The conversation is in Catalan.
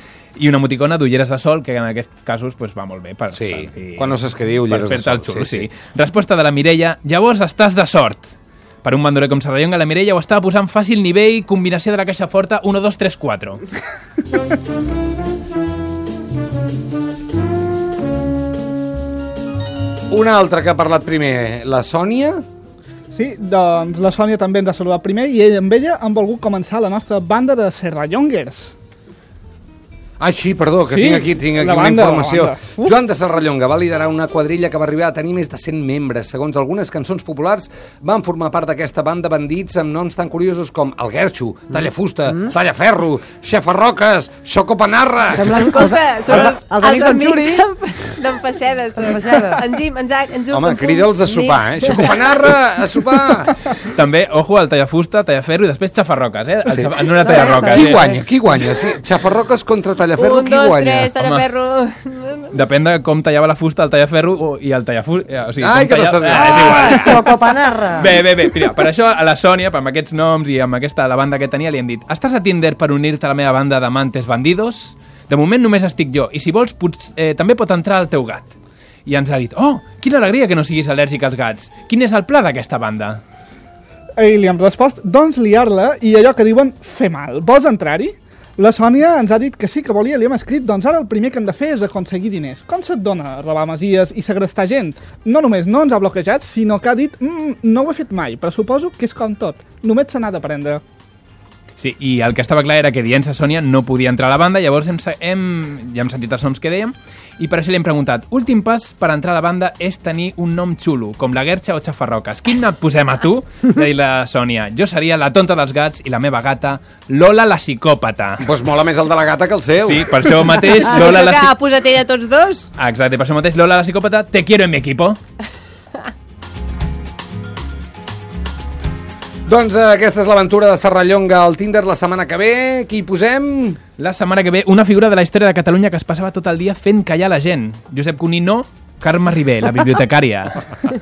I una emoticona d'ulleres de sol, que en aquests casos pues, va molt bé. Per, Sí, per, quan no saps què dir, ulleres per de el sol, xulo, sí, sí, sí. Resposta de la Mireia, llavors estàs de sort. Per un bandoler com Serrallonga, la Mireia ho estava posant fàcil nivell, combinació de la caixa forta, 1, 2, 3, 4. Una altra que ha parlat primer, la Sònia. Sí, doncs la Sònia també ens ha saludat primer i ell, amb ella han volgut començar la nostra banda de Serrallongers. Ah, sí, perdó, que Sí, tinc aquí, tinc aquí la una banda, la informació. Joan de Serrallonga va liderar una quadrilla que va arribar a tenir més de 100 membres. Segons algunes cançons populars, van formar part d'aquesta banda bandits amb noms tan curiosos com El Guerxo, Tallafusta, Mm. Tallaferro, Xafarroques, Xocopanarra... Sembla Escolta, els, són els, els amics d'en Xuri. d'en- Feixeda. En Jim, en Zac, en Juc, Home, crida'ls a sopar, eh? Xocopanarra, a sopar! També, ojo, al tallafusta, tallaferro i després xafarroques, eh? El xafa... No era tallarroques. Qui eh? guanya? Qui guanya? Sí, Xafarroques contra Tallaferro, Un, qui dos, guanya? tres, tallaferro. Depèn de com tallava la fusta el tallaferro o- i el tallafusta... O sigui, Ai, que talla- Ah, és igual. Ah, Xocopanarra. Bé, bé, bé, mira, per això a la Sònia, amb aquests noms i amb aquesta la banda que tenia, li hem dit Estàs a Tinder per unir-te a la meva banda d'amantes bandidos? De moment només estic jo, i si vols pots, eh, també pot entrar el teu gat. I ens ha dit, oh, quina alegria que no siguis al·lèrgic als gats. Quin és el pla d'aquesta banda? I li hem respost, doncs liar-la i allò que diuen fer mal. Vols entrar-hi? La Sònia ens ha dit que sí que volia, li hem escrit, doncs ara el primer que hem de fer és aconseguir diners. Com se't dona robar masies i segrestar gent? No només no ens ha bloquejat, sinó que ha dit, mm, no ho he fet mai, però suposo que és com tot. Només se n'ha d'aprendre. Sí, i el que estava clar era que dient-se Sònia no podia entrar a la banda, llavors hem, hem, ja hem sentit els noms que dèiem, i per això li hem preguntat, últim pas per entrar a la banda és tenir un nom xulo, com la Guerxa o Xafarroques. Quin nom posem a tu? Dit la Sònia, jo seria la tonta dels gats i la meva gata, Lola la psicòpata. Doncs pues mola més el de la gata que el seu. Sí, per això mateix, Ah, Lola això la que ha psicòpata... posat ella tots dos? Exacte, per això mateix, Lola la psicòpata, te quiero en mi equipo. Doncs eh, aquesta és l'aventura de Serrallonga al Tinder la setmana que ve. Qui hi posem? La setmana que ve, una figura de la història de Catalunya que es passava tot el dia fent callar la gent. Josep Cuní no, Carme Ribé, la bibliotecària.